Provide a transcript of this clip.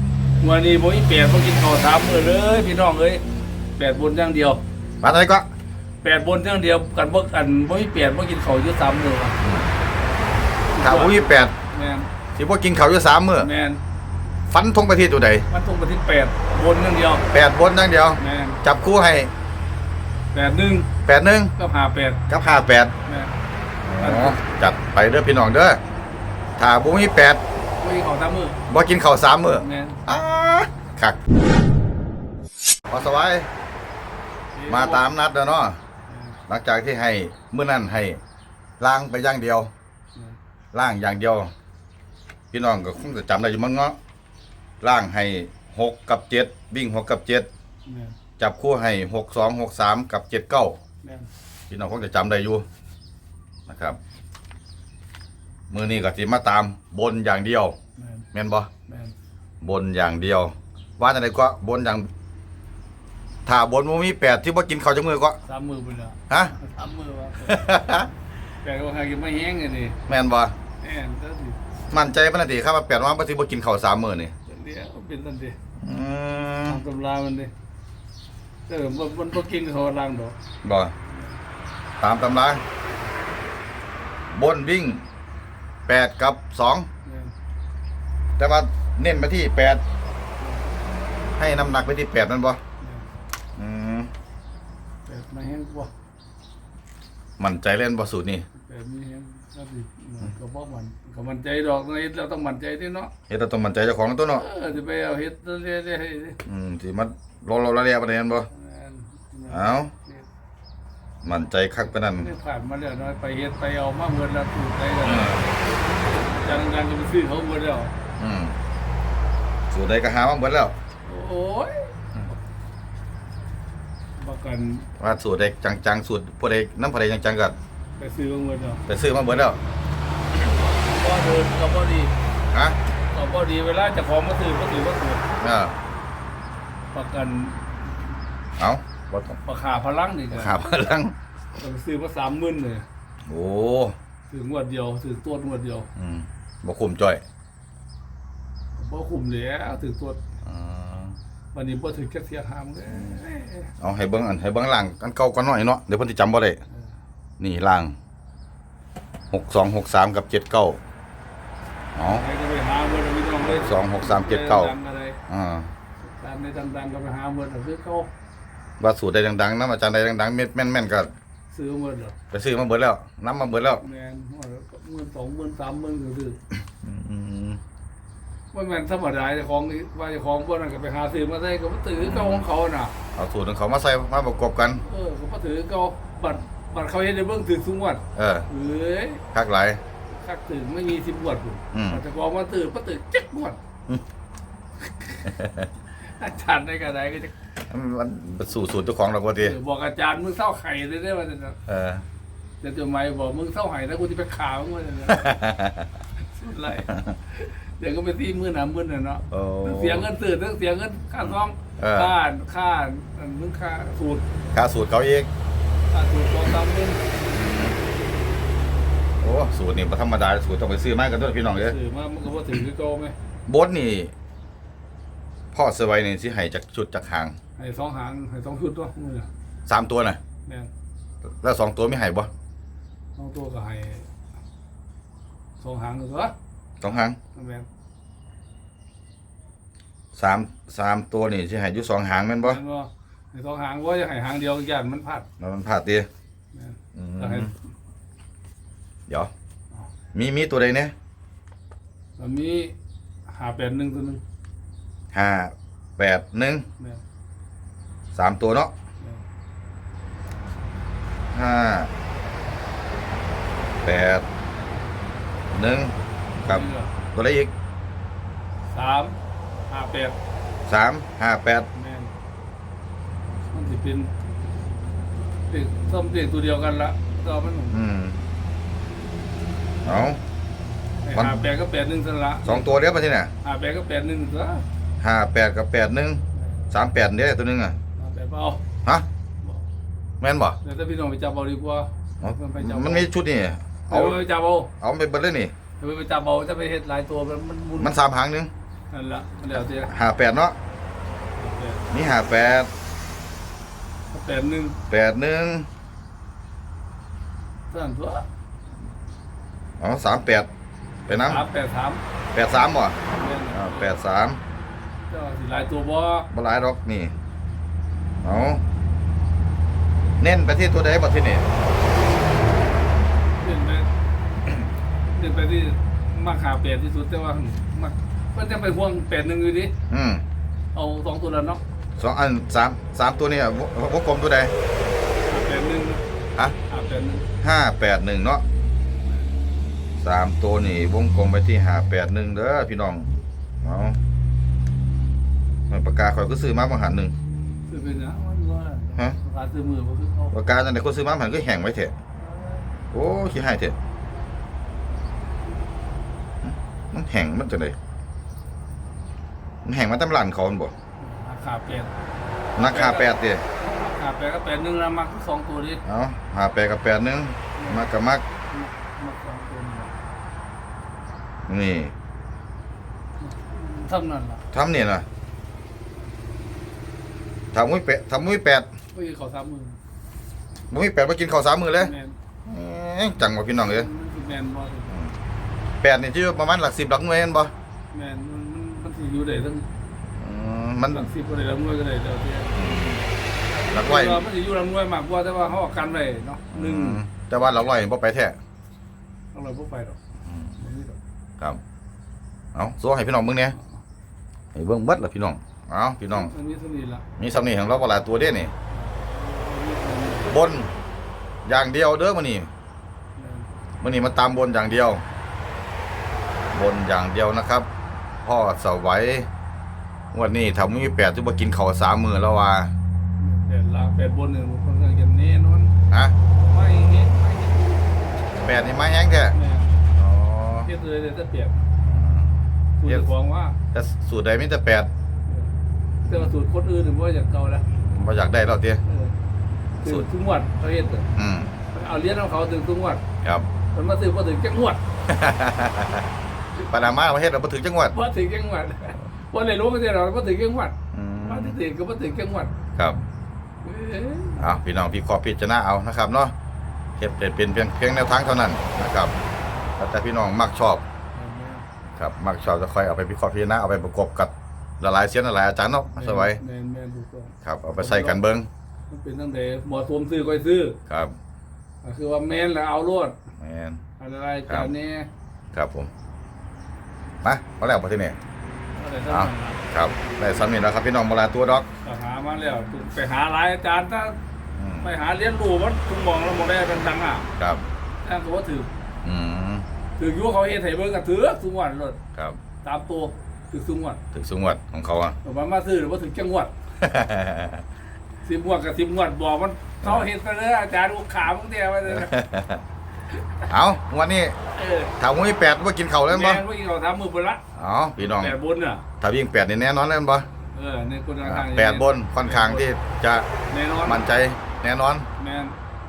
วันนี้ผมอีแปดผมกินข้าวสามมื้อเลยพี่น้องเอ้ยแปดบนอย่างเดียวมาอะไรก็แปดบนอย่างเดียวกันบ่กันบ่มีแปดบ่กินข้าวอยู่สามมื้อว่ะถ้าอุ้ยแปดแม่นที่พวกกินเขาวอยู่สามมื้อแม่นฟันทงไปที่ตัวใดมันต้องไปที่แปดบนอย่างเดียวแปดบนอย่างเดียว แม่นจับคู่ให้แปดหนึ่งแปดหนึ่งกับหาแปดกับห้าแปดแม่นอ๋อจัดไปเด้อพี่น้องเด้อถ้าบุมีแปดบ่กินข้าวสามมื้อบ่กินข้าวสามมื้อแม่นอ้า คักพอสบายมาตามนัดแล้วเนาะหลังจากที่ให้มื้อนั้นให้ล้างไปอย่างเดียวล่างอย่างเดียว พี่น้องก็คงจะจำได้อยู่มั้งเนาะล่างให้หกกับเจ็ดวิ่งหกกับเจ็ดแม่นจับคู่ให้หกสองหกสามกับเจ็ดเก้าแม่นพี่น้องคงจะจำได้อยู่นะครับมือนี้ก็สิมาตามบนอย่างเดียวแม่นแม่นบ่แม่นบนอย่างเดียว ว่าจังไดก็บนอย่างถ้าบนบ่มีแปดที่บ่กินข้าวจังมือก็สามมื้อพุ่นแล้วฮะ สามมื้อว่าแปดก็หากินไม่แห้งอันนี้แม่นบ่แม่นก็สิมั่นใจปานนั้นติครับว่าแปดว่าบ่สิบ่กินข้าวสามมื้อนี่เป็นเดียวเป็นตันเดียวอืมตามตำรามันดิเออมันมันบ่กินเขาล้างดอกบ่ตามตำราบนวิ่งแปดกับสอง แม่นแต่ว่าเน้นไปที่แปด ให้น้ำหนักไปที่แปดนั่นบ่แม่นอืมแปดไม่แห้งกว่ามั่นใจเล่นบ่สูตรนี่แปดไม่แห้งก็สิก็บ่มันก็มันใจดอกนะเฮ็ดเราต้องมั่นใจที่เนาะเฮ็ดเราต้องมั่นใจเจ้าของตัวเนาะเออสิไปเอาเฮ็ดเรื่อยๆให้อืมสิมันรอรอละเลียประเด็นบ่แม่นเอามั่นใจคักปานนั้นนี่ผ่านมาแล้วน้อยไปเฮ็ดไปเอามาเงินละถูกใจกันจังดังก็ไปซื้อเขาหมดแล้วอืมสูตรใดก็หามาเบิดแล้ว โอ้ยประกันว่าสูตรใดจังๆสูตรผู้ใดน้ำผู้ใดจังๆก็ไปซื้อมาหมดแล้วไปซื้อมาเบิดแล้วก็เดินก็บ่ดีฮะก็บ่ดีเวลาเจะของมาซื้อก็ถือว่าถูกเออประกันเอาบ่ต้องประขาพลังนี่ก็ขาพลังก็ไปซื้อมาสามหมื่นเลยโอ้ถืองวดเดียวถือตัวงวดเดียว อืมบ่คุ้มจ้อยบ่คุ้มแล้วถือตัวอืม วันนี้บ่ถือแค่เสียหามเลยเอาให้เบิ่งอันให้เบิ่งล่างอันเก่าก่อนหน่อยเนาะเดี๋ยวเพิ่นสิจำบ่ได้นี่ล่าง6263กับ79เอ๋อใครก็ไปหาเมื่อไม่ต้องเลยสองหกสามเจ็ดเก้าดังอะไรอ่าตามในดังๆก็ไปหาเมื่อคือเขาว่าสูตรใดดังๆนำอาจารย์ใดดังๆเม็ดแม่นๆก็ซื้อเมื่อเด้อไปซื้อมาเบิดแล้วนํมาเบิดแล้วแม่นว่าเมื่อสองหมื่นสามหมื่นก็ซื้ออื มว่าแม่นธรรมดาเจ้าของนี่ว่าเจ้าของพวกนั้นก็ไปหาซื้อมาได้ก็บ่ถือเก่าของเขาน่ะเอาสูตรของเขามาใส่มาประกอบกัน เออก็บ่ถือเก่าบัตรบัตรเขาเฮ็ดได้เบิ่งถือสูงวัดเออเอ้ยคักหลาย คักถึงไม่มีสิบงวดพุ่นอืม แต่พอมาตื่นก็ตื่นเจ็ดงวดอืมอาจารย์ได้กระไดก็จะมันสูตรสูตรเจ้าของเราบ่ดีเออบอกอาจารย์มึงเศร้าไข่เลยได้ไหมเนี่ยเออ แต่ตัวไม่บอกมึงเศร้าไข่แล้วกูจะไปข่าวมึงเลยนะสุดไร เดี๋ยวก็ไปที่มื่นหนามื่นน่ะเนาะโอ้เสียเงินตื่นเสียเงินค่าซ่อมเออ ค่าค่าอันมึงค่าสูตรค่าสูตรเขาเอง ค่าสูตรสองสามหมื่นโอ้ สูตรนี่บ่ธรรมดาสูตรต้องไปซื้อมากันเด้อพี่น้องเด้อถือมามันก็ว่าถือคือโตไหมบดนี่ พ่อสไว้นี่สิให้จากชุดจากหางให้สองหางให้สองชุดตัวมือสามตัวน่ะ แม่นแล้วสองตัวไม่ให้บ่ สองตัวก็ให้สองหางก็ตัว สองหางแม่นสามสามตัวนี่สิให้อยู่สองหางแม่นบ่แม่นบ่ให้สองหางว่าจะให้หางเดียวย่านมันพลาด แล้วมันพลาดติแม่น อืแล้วให้มเดี๋ยว มีมีตัวใดเนี่ยแล้วมีหาแปดหนึ่งตัวหนึ่งห้าแปดหนึ่งแม่นสามตัวเนาะแม่นห้าแปดหนึ่ง กับนี่ก็ตัวใดอีกสามหาแปดสามห้าแปดแม่นมันจะเป็นเด็กส้มเด็กตัวเดียวกันละก็มันอืมเอาให้มันหาแปดก็แปดหนึ่งสันละสองตัวเดียวไปที่ไหนหาแปดก็แปดหนึ่งตัวห้าแปดกับแปดหนึ่งสามแปดเดียวตัวหนึงอะหาแปดเอาฮะแม่นบ่เดี๋ยวถ้าพี่น้องไปจับเอาดีกว่า อ๋อมันไปจับมันมีชุดนี่เอาเอาไปจับเอาเอาไปเบิดเลยนี่ เอาไปจับเอาจะไปเห็ดหลายตัวมันมันมุนมันสามหางหนึงนั่นละมันแล้วเสียห้าแปดเนาะนี่ห้าแปดแปดหนึ่งแปดหนึ่งสั่นตัวอ๋อสามแปดไปน้สามแปดสามำแปดสามบ่เล่นอ่าแปดสามเจ้าสิหลายตัวบ่บหลายดอกนี่เอาเน้นไปที่ตัวใดบ่ที่นี่ เล่นไป เล่นไปที่มาขาแปดที่สุดแต่ว่ามักมันจะไปห่วงแปดหนึ่งอยู่ดิอืมเอาสองตัวแล้วเนาะสองอันสามสามตัวนี่อะววงกลมตัวใดแปดหนึ่งฮะอ่าแปดหนึ่งห้าแปดหนึ่งเนาะสามตัวนี่วงกลมไปที่ห้าแปดหนึ่งเด้อพี่น้องเอามันปากกาข่อยก็ซื้อมาบางหันหนึ่งซื้อเป็นนะมันว่าฮะราคาซื้อมือบ่คือเขาปากกาจังไดคนซื้อมาบางหันก็แห้งไว้เถอะโอ้ขี้ให้เถอะ มันแห้งมันจังไดมันแห้งมาตำร้านเขามันบ่ราคาแปดราคาแปดเด้ราคาแปดก็แปดหนึ่งแล้วมักสองตัวดิเอาหาแปดกับแปดหนึงมักกับมักมักสองตัวนี่นี่เท่านั้นล่ะทำนี่นะทำมุ้ยแปดทำมุ้ยแปดไม่ใช่เขาสามมือมุ้ยแปดมากินข้าวสามมือเลยแมนเอ้ยจังว่าพี่น้องเอ้ยมันคือแมนบ่สิ แปดนี่ที่ประมาณหลักสิบหลักหน่วยเห็นบ่แมนมันมันมันสิอยู่ได้ทั้งอืมมันหลังสิบก็ได้ลำนวยก็ได้เดี๋ยวเที่ยหลักร้อยว่ามันสิอยู่ลำนวยมากกว่าแต่ว่าเขาเอากันไว้เนาะหนึ่งอืมแต่ว่าหลักร้อยบ่ไปแท้ต้องเลยพวกไปหรอกบ่มีหรอกครับเอาโซ่ให้พี่น้องเบิ่งเนี่ยให้เบิ่งเบิดล่ะพี่น้องเอาพี่น้อง มันมีเท่านี้ละมีสำนีของเราบ่หลายตัวเด้นี่บนอย่างเดียวเด้อมื้อนี้แม่นมื่อนี้มาตามบนอย่างเดียว บนอย่างเดียวนะครับ พ่อสวัยงวันนี้ทำมีแปดที่มากินข้าวสามมือแล้วว่าแปดลางแปดบนเนี่ยมันค่อนข้างจะแน่นอนฮะไม่เฮ็ดไม่เฮ็ดแปดนี่มาแห้งแท้แม่นอ๋อเฮ็ดเลยแต่จะเปรียบสูตรเจ้าของว่าแต่สูตรใดมีแต่แปดแต่ว่าสูตรคนอื่นเนี่ยว่าอย่างเก่าแล้วมาอยากได้แล้วเตี้ยเออสูสูตตรรทุกงวดเขาเฮ็ดอะอืมเอาเลี้ยงของเขาถึงทุกงวดครับมันมาซื้อพอถึงจังงวด ปานามาประเทศเราบ่ถึงจังหวัดพอถึงจังงวดวันไหนรู้ก็ได้เราพอถึงจังงวดอืมมาที่ถึงก็พอถึงจังงวดครับ เอ้ยเอาพี่น้องพี่ขอพิจารณาเอานะครับเนาะเฮ็ดเป็นเป็นเพียงเพียงแนวทางเท่านั้นนะครับแล้วแต่พี่น้องมักชอบครับมักชอบจะค่อยเอาไปพิเคราะห์พิจารณาเอาไปประกบกับหลายๆเสียนหลายๆอาจารย์เนาะสบายแมนแมนถูกต้องครับเอาไปใส่กันเบิ้งมันเป็นตั้งแต่หมอสวมซื้อก็ซื้อครับก็คือว่าแมนแล้วเอาโลดแมนอะไรจานนี้ครับผม มาพอแล้วประเทศนี้อะไรทั้งเอานั้นครับได้สำนีแล้วครับพี่น้องมาลาตัวดอกก็หามาแล้วไปหาหลายอาจารย์ถ้าอืมไปหาเรียนรู้มันคุณมองแล้วมองได้เป็นดังอะครับถ้าเขาว่าถืออืมถืออยุ่เขาเฮ็ดให้เบิ่งก็ถือทุกวันรถครับ ตามตัวถือทุกวันถึงสูงวัดของเขาอะแต่ว่ามาซื้อหรือว่าถือจังหวัดสิบงวดกับสิบงวดบอกมันเขาเห็นไปเลยอาจารย์ลูกขามึงเดียวไปเลย เอาวันนี้เออถามว่ามีแปดว่ากินเข่าวแล้วแม่บ่นว่าอีเขาทำมือบนละอ๋อพี่น้องแปดบนน่ะถ้าวิ่งแปดนี่แน่นอนแล้วบ่เออในคนทางแปดบนค่อนข้างที่จะแน่นอนมั่นใจแน่นอนแม่น